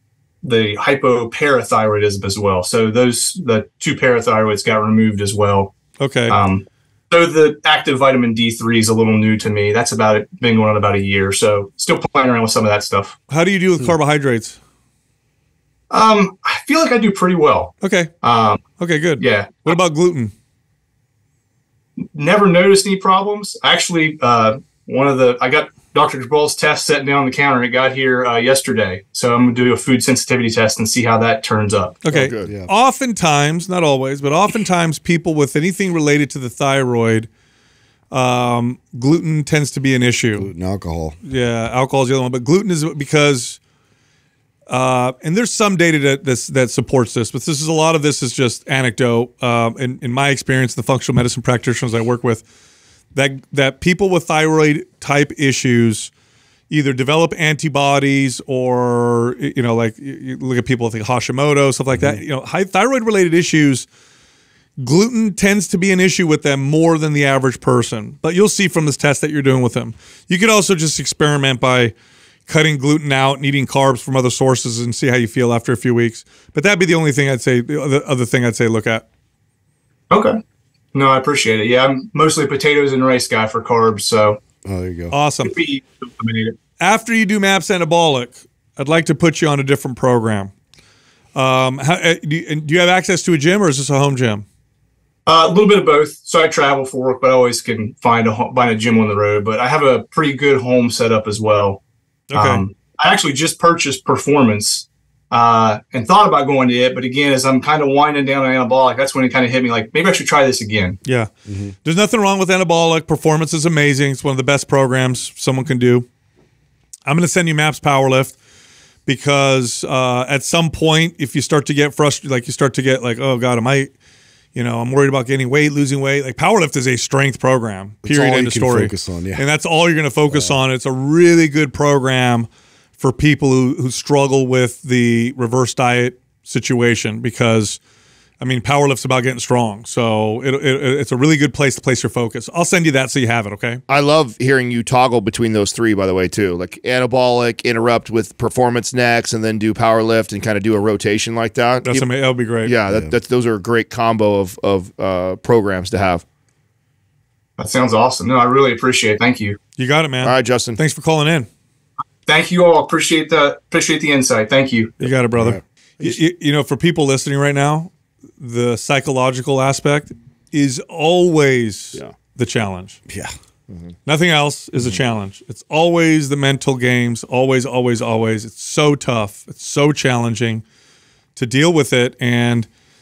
the hypoparathyroidism as well. So those the two parathyroids got removed as well. okay. Um, so the active vitamin D3 is a little new to me. That's about it. Been going on about a year. So still playing around with some of that stuff. how do you do with carbohydrates? Um, I feel like I do pretty well. Okay. Um, Okay. Good. yeah. What about gluten? never noticed any problems. Actually, uh, one of the I got Dr. Jabal's test sitting down on the counter. It got here uh, yesterday, so I'm gonna do a food sensitivity test and see how that turns up. Okay. good. Yeah. Oftentimes, not always, but oftentimes, people with anything related to the thyroid, um, gluten tends to be an issue. Gluten, alcohol. Yeah, alcohol is the other one, but gluten is because, uh, and there's some data that this, that supports this, but this is a lot of this is just anecdote. Um, in, in my experience, the functional medicine practitioners I work with, that that people with thyroid type issues either develop antibodies or you know, like you look at people with like Hashimoto stuff like that. Mm-hmm. You know, high thyroid related issues gluten tends to be an issue with them more than the average person. But you'll see from this test that you're doing with them. You could also just experiment by cutting gluten out and eating carbs from other sources and see how you feel after a few weeks. But that'd be the only thing I'd say. The other, other thing I'd say look at. Okay. No, I appreciate it. Yeah, I'm mostly potatoes and rice guy for carbs, so Oh, there you go. Awesome. could be eliminated. After you do MAPS anabolic, I'd like to put you on a different program. Um, how, uh, do, you, do you have access to a gym or is this a home gym? Uh, a little bit of both. So I travel for work, but I always can find a find a gym on the road. But I have a pretty good home setup as well. Okay. Um, I actually just purchased Performance uh, and thought about going to it, but again, as I'm kind of winding down on anabolic, that's when it kind of hit me like maybe I should try this again. Yeah. There's nothing wrong with anabolic. Performance is amazing. It's one of the best programs someone can do. I'm going to send you Maps Powerlift because uh, at some point, if you start to get frustrated, like you start to get like, oh God, am I, you know, I'm worried about gaining weight, losing weight. Like Powerlift is a strength program. It's Period. all End you of can story. focus on, yeah. And that's all you're going to focus on. It's a really good program for people who, who struggle with the reverse diet situation because I mean, powerlift's about getting strong. So it, it, it's a really good place to place your focus. I'll send you that so you have it. Okay. I love hearing you toggle between those three, by the way, too. Like anabolic, interrupt with performance next, and then do powerlift and kind of do a rotation like that. That's You- ama- that would be great. yeah, that, that's those are a great combo of of uh, programs to have. That sounds awesome. No, I really appreciate it. Thank you. You got it, man. All right, Justin. Thanks for calling in. Thank you all. Appreciate the appreciate the insight. Thank you. You got it, brother. You, you- you know, for people listening right now, the psychological aspect is always Yeah. the challenge. Yeah. Nothing else is a challenge. It's always the mental games, always, always, always. It's so tough. It's so challenging to deal with it. And